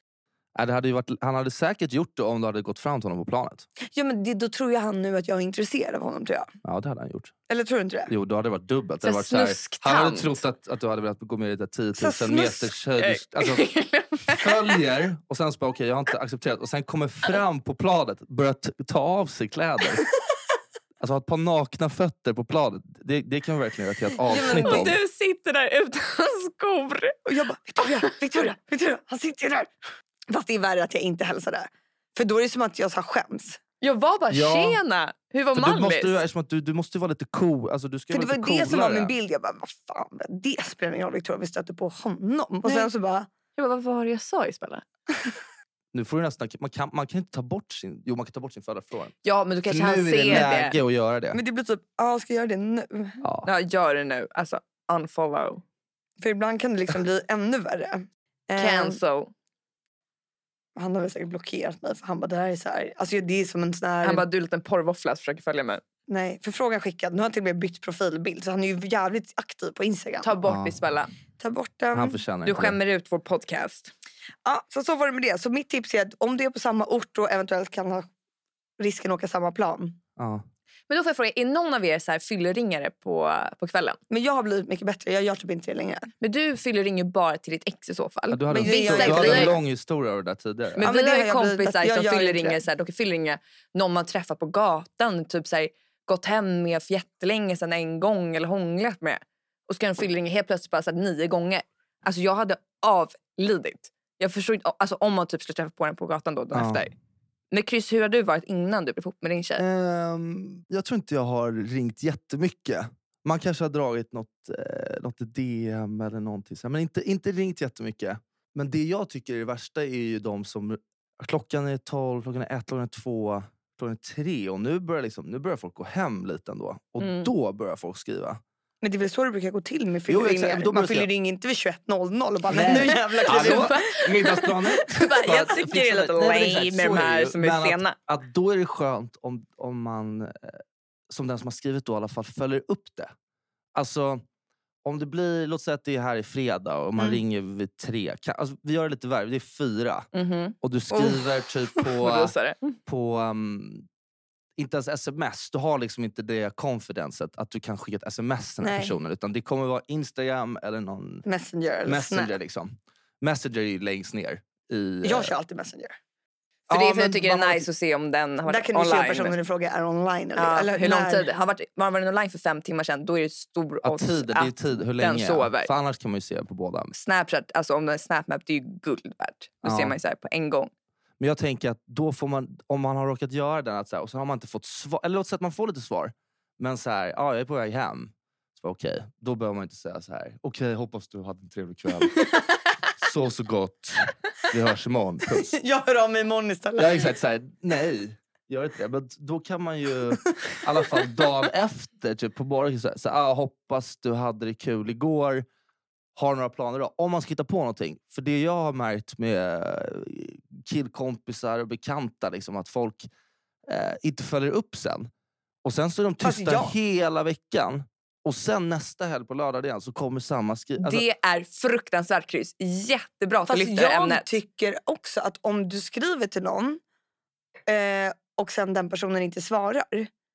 Nej, det hade ju varit, han hade säkert gjort det om du hade gått fram till honom på planet. Ja, men det, då tror ju han nu att jag är intresserad av honom tror jag. Ja, det hade han gjort. Eller tror du inte det? Jo, då hade det varit dubbelt. Det Så hade varit så här, snusktant. han hade trott att, att du hade velat gå med i det där 10 Så 000 meters höjd. Alltså, följer och sen så bara okej, jag har inte accepterat. Och sen kommer fram på planet, börjar t- ta av sig kläder. Alltså ha ett par nakna fötter på planet. Det, det kan vi verkligen göra till ett avsnitt men- om. och du sitter där utan skor. Och jag bara, Victoria, Victoria, Victoria, han sitter ju där. Fast det är värre att jag inte hälsade. För då är det som att jag så här, skäms. Jag var bara, Ja. tjena! Hur var För du, Malmis? måste ju, eftersom att du, du måste ju vara lite cool. Alltså, du ska För ju det vara var lite det som var coolare. min bild. Jag bara, vad fan, det spelar ingen roll Victoria, vi stötte på honom. Och sen så bara, Jag bara, vad var det jag sa Isabella? Nu får du nästan, man, kan, man kan inte ta bort sin... Jo, man kan ta bort sin födelsedag. Ja, men då För kanske han nu är det ser det. läge att göra det. men det blir typ, ja ska jag göra det nu? Ja. Ja, gör det nu. Alltså, unfollow. För ibland kan det liksom bli ännu värre. Eh, Cancel. han har väl säkert blockerat mig för han bara, det här är så här, alltså det är som en sån här, Han bara, du är en liten porrvåffla som försöker följa mig. nej, förfrågan skickad. Nu har han till och med bytt profilbild så han är ju jävligt aktiv på Instagram. Ta Ta, bort Ja. Isabella. bort den. Han förtjänar Du inte det. skämmer ut vår podcast. Ja, så, så var det med det. Så mitt tips är att om det är på samma ort och eventuellt kan ha risken att åka samma plan. Ja. Men då får jag fråga, är någon av er så här fylleringare på, på kvällen? Men jag har blivit mycket bättre. Jag gör typ inte det längre. Men du fylleringer bara till ditt ex i så fall. Ja, Du hade, Men en, vissa stor- du hade grejer- en lång historia av det där tidigare. Men Ja, vi men det har har ju jag blivit kompisar bättre. Jag som gör inte fylleringer, det. så här, de kan fylleringa någon man träffar på gatan. Typ så här, gått hem med för jättelänge sedan en gång eller hånglat med. Och så kan de fylleringa helt plötsligt bara så här, nio gånger. Alltså jag hade avlidit. Jag förstår inte, alltså om man typ skulle träffa på den på gatan då dagen Ja. efter. Men Chris, hur har du varit innan du blev ihop med din tjej? Ehm, jag tror inte jag har ringt jättemycket. Man kanske har dragit något, eh, något DM eller någonting. så här, Men inte, inte ringt jättemycket. Men det jag tycker är det värsta är ju de som... Klockan är 12, klockan är ett, klockan är två, klockan är tre. Och nu börjar, liksom, nu börjar folk gå hem lite ändå. Och Mm. då börjar folk skriva. Men det är väl så det brukar gå till med Jo, exakt. fylleringar. Men då Man brukar- fyller ring inte vid 21.00 och bara Nej. Alltså, nej, nu jävlar kliver jag Hallå? upp. Middagsplaner? Bara, jag tycker det är lite liksom, Nej, men exakt, lame så med de är det här ju. som är Men sena. att- att då är det skönt om, om man, eh, som den som har skrivit då i alla fall, följer upp det. Alltså, om det blir, låt säga att det är här i fredag och man Mm. ringer vid tre. Kan, alltså, vi gör det lite värre, det är fyra. Mhm. Och du skriver typ Och på, då sa det. Mm. på um, inte ens sms. Du har liksom inte det confidenceet att du kan skicka ett sms till den här Nej. personen. Utan det kommer vara Instagram eller någon Messenger eller Snap. messenger. Liksom. Messenger är ju längst ner. I, eh, Jag kör alltid Messenger. För Ja, det är för men jag tycker det man är har- nice att se om den har Där varit kan du se om online. personen i fråga är online. Eller, Ja, eller hur lång när. tid? Har varit, har varit online för fem timmar sedan, då är det stor Ja, odds tid, det är ju att tid. Hur den länge? sover. För annars kan man ju se på båda. Snapchat, alltså om det är Snapmap, det är ju guld värt. Då Ja. ser man ju så här på en gång. Men jag tänker att då får man, om man har råkat göra den att så här, och så har man inte fått svar. Eller låt säga att man får lite svar. Men så här, ja, jag är på väg hem. Så bara, Okej, då behöver man inte säga så här. Okej, hoppas du hade en trevlig kväll. Sov så gott. Vi hörs imorgon. Puss. Jag hör av mig imorgon istället. Ja, exakt. Så här, nej, gör inte det. Men då kan man ju i alla fall dagen efter, typ på morgonen, så här, så här, ah, hoppas du hade det kul igår. Har du några planer idag? Om man ska hitta på någonting. För det jag har märkt med eh, killkompisar och bekanta, liksom, att folk eh, inte följer upp sen. Och sen så är de Alltså, Fast tysta jag- hela veckan. Och sen nästa helg på lördag igen så kommer samma skri... Alltså, det är fruktansvärt kryss. Jättebra att du Fast lyfter jag ämnet. tycker också att om du skriver till någon eh, och sen den personen inte svarar